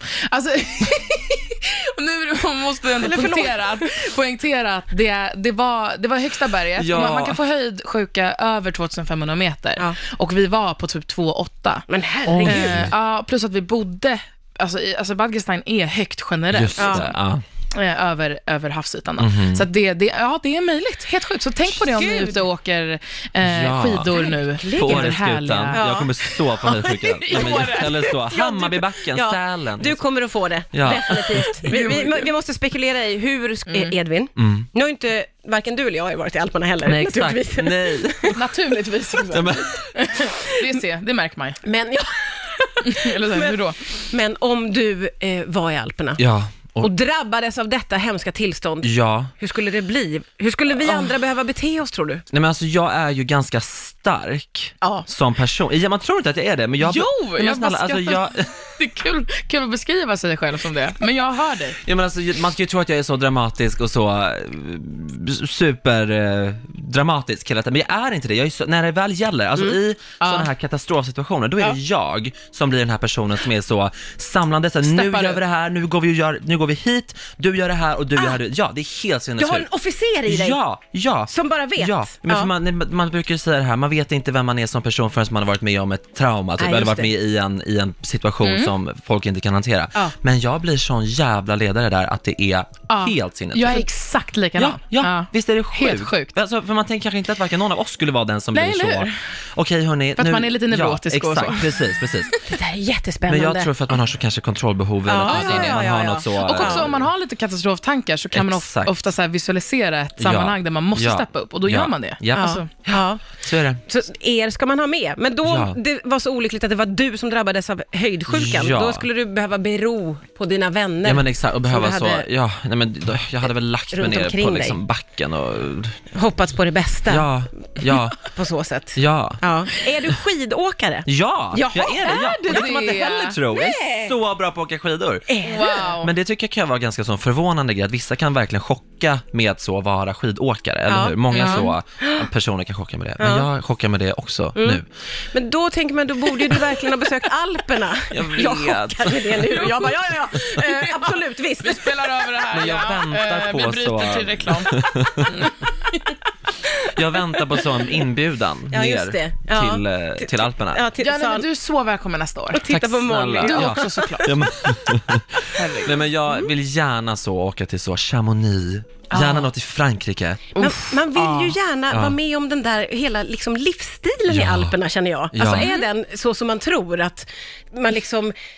Alltså, och nu måste jag ändå Eller förlåt. poängtera, att- poängtera att det, det, var, det var högsta berget. Ja. Man, man kan få höjdsjuka över 2500 meter. Ja. Och vi var på typ 2,8. Men herregud. Eh, ja, plus att vi bodde, alltså, i, alltså Badgestein är högt generellt. Just Mhm. det, ja. eh, över, över havsytan. Då. Så att det, det, ja, det är möjligt. Helt sjukt. Så tänk på det om ni är Gud. ute och åker eh, Ja. skidor nu. På över Åreskutan. härliga- Jag kommer så få höjdsjuka. Nej, men- Åre. Eller så, Hammarbybacken, Ja, Sälen. Du kommer att få det, Ja. definitivt. Vi, vi, vi måste spekulera i hur, sk- Mm. Edvin, nu har ju inte varken du eller jag har ju varit i Alperna heller Nej, naturligtvis. exakt. Nej. Naturligtvis. Ja, men- Det ser, det märker man ju. Men, ja, Eller så, här, hur då? men om du eh, var i Alperna Ja, och och drabbades av detta hemska tillstånd, ja. Ah. hur skulle det bli? Hur skulle vi andra behöva bete oss tror du? Nej men alltså jag är ju ganska stark Ja. som person. Ja, man tror inte att jag är det, men jag... Jo, Nej, men jag snälla, bara alltså, jag, skrattar. Det är kul, kul att beskriva sig själv som det, men jag hör dig. ja, men alltså, Man ska ju tro att jag är så dramatisk och så eh, super eh, dramatisk hela tiden, men jag är inte det. Jag är så, när det väl gäller, alltså i sådana här katastrofsituationer, då är det jag som blir den här personen som är så samlande, så här, nu Steppar gör upp. vi det här, nu går vi och gör, nu går vi hit, du gör det här och du gör det här. Ja, det är helt Du sinnessjukt. har en officer i dig. Ja, ja. Som bara vet. Ja, men Ja. För man, man brukar ju säga det här, man vet inte vem man är som person förrän man har varit med om ett trauma, typ, Nej, eller just varit det. med i en, i en situation Mm. som folk inte kan hantera. Ja. Men jag blir sån jävla ledare där att det är Ja. helt sinnessjukt. Jag är exakt likadan. Ja, ja, visst är det sjukt? Helt sjukt. Alltså, för man tänker kanske inte att varken någon av oss skulle vara den som Nej, blir eller så. hur? Okej hörni. För att man är lite neurotisk ja, och så. exakt, Precis, precis. Det där är Men jättespännande. jag tror för att man har så kanske kontrollbehov eller Ja, något ja, sånt. ja, man ja, har ja. något så. Och också eh, om man har lite katastroftankar så kan man of- Exakt. ofta så här visualisera ett sammanhang där man måste Ja. steppa upp och då Ja. gör man det. Ja. Alltså, ja. Så är det. Så er ska man ha med. Men då Ja. det var så olyckligt att det var du som drabbades av höjdsjukan. Ja. Då skulle du behöva bero på dina vänner. Ja men exakt, och som behöva du så, hade ja, nej men då- jag hade väl lagt mig Runt ner omkring på dig. liksom backen och, hoppats på det bästa ja, ja, på så sätt. ja. Ja. Är du skidåkare? Ja, Jaha, jag är det. Ja. är Och det du kan man inte det? heller tro. Jag är så bra på att åka skidor. Eh. wow. Men det tycker jag kan vara ganska sån förvånande grej, att vissa kan verkligen chocka med att så vara skidåkare, eller Ja. hur? Många Ja. så personer kan chocka med det, men jag chockar med det också Mm. nu. Men då tänker man, då borde ju du verkligen ha besökt Alperna. Jag vet. jag chockar med det nu. Jag bara, ja, ja, ja. Eh, absolut, visst. Vi spelar över det här. Men jag väntar Eh, på Vi bryter så- till reklam. Jag väntar på sån inbjudan Ja, just ner det. Ja. till, eh, till Alperna. Ja, till, Ja, nej, sa- men du är så välkommen nästa år. och titta Tack på Molly. snälla. Du Ja. också såklart. Mm. Ja, men... Nej, men jag vill gärna så åka till så Chamonix, gärna något i Frankrike. Man, man vill ju gärna Ja. vara med om den där hela liksom, livsstilen i Ja. Alperna känner jag. Ja. Alltså är den så som man tror att man liksom